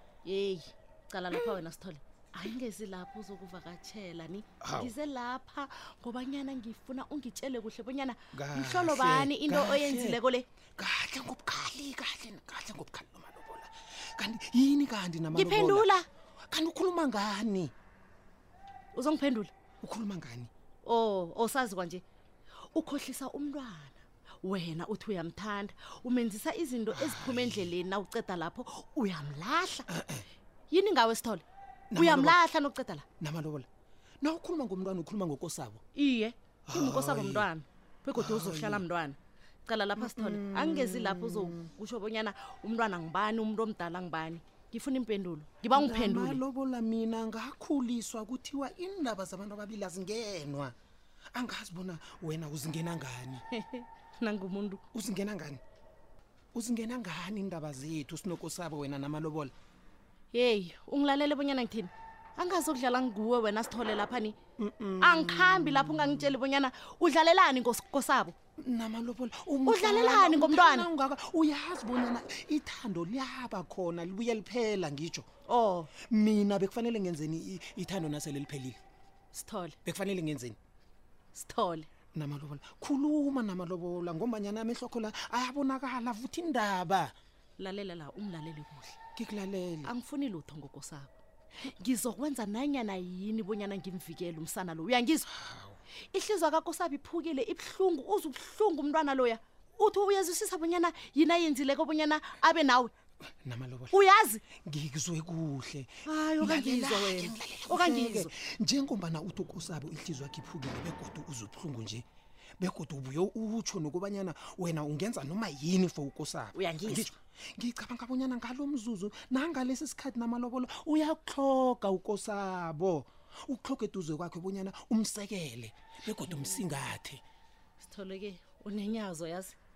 yeyi cala lapha wena sithole angezi lapho uzokuvakatshela ni ngize lapha ngobanyana ngifuna ungitshele kuhle bonyana Kahle, mhlolo bani into kahle. oyenzileko le kahle ngobukhali kahle kahle ngobukhali nomalobola kanti yini kanti namalobola ngiphendula kanti ukhuluma ngani uzongiphendula ukhuluma ngani o osazi kwanje ukhohlisa umntwana wena uthi uyamthanda umenzisa izinto eziphuma endleleni na uceda lapho uyamlahla yini ngawe sithole Namalobola. uyamlahla nokuceda la namalobola na ukhuluma ngomntwana ukhuluma ngokosabo iye kungukosabo Hayi. mntwana begodwa uzokuhlala mntwana cala lapha sithole angingezi lapho uzokusho bonyana umntwana ngibani umuntu omdala ngibani ngifuna impendulo ngiba ngiphendule namalobola mina ngakhuliswa kuthiwa iindaba zabantu ababili azingenwa angazi bona wena uzingena ngani nangumuntu uzingena ngani uzingena ngani iindaba zethu sinokosabo wena namalobola yeyi ungilalele bonyana ngithini angazokudlala nguwe wena sithole lapha ni angikhambi lapho ungangitsheli bonyana udlalelani ngos- kosabo namalobola Udlalelani ngomntwana? ungaka uyazi bonyana ithando liyaba khona libuye liphela ngitsho oh mina bekufanele ngenzeni i- ithando nasele liphelile sithole bekufanele ngenzeni sithole namalobola khuluma namalobola ngombanyana amehlokho la ayabonakala futhi indaba lalela la ungilalele kuhle ngikulalele angifuni lutho ngokosakho ngizokwenza nanyana yini bonyana ngimvikele umsana lo uyangizwa ihlizwa kakho sabe iphukile ibuhlungu uze ubuhlungu umntwana loya uthi uyezwisisa bonyana yini ayenzileko bonyana abe nawe namalobola uyazi ngikuzwe kuhle hayi okangizwa Lalela-ke, wena ngilalela kuhle-ke. okangizwa njengombana uthi kusabo ihliziyo yakhe iphukile begodwa uze ubuhlungu nje begodwa ubuye utsho nokubanyana wena ungenza noma yini for ukosabo Uyangizwa. Ngitjho, ngicabanga bonyana ngalo mzuzu nangalesi sikhathi namalobolo uyakuhloga ukosabo ukuhloga eduze kwakhe bonyana umsekele begodwa umsingathe sithole-ke unenyazo yazi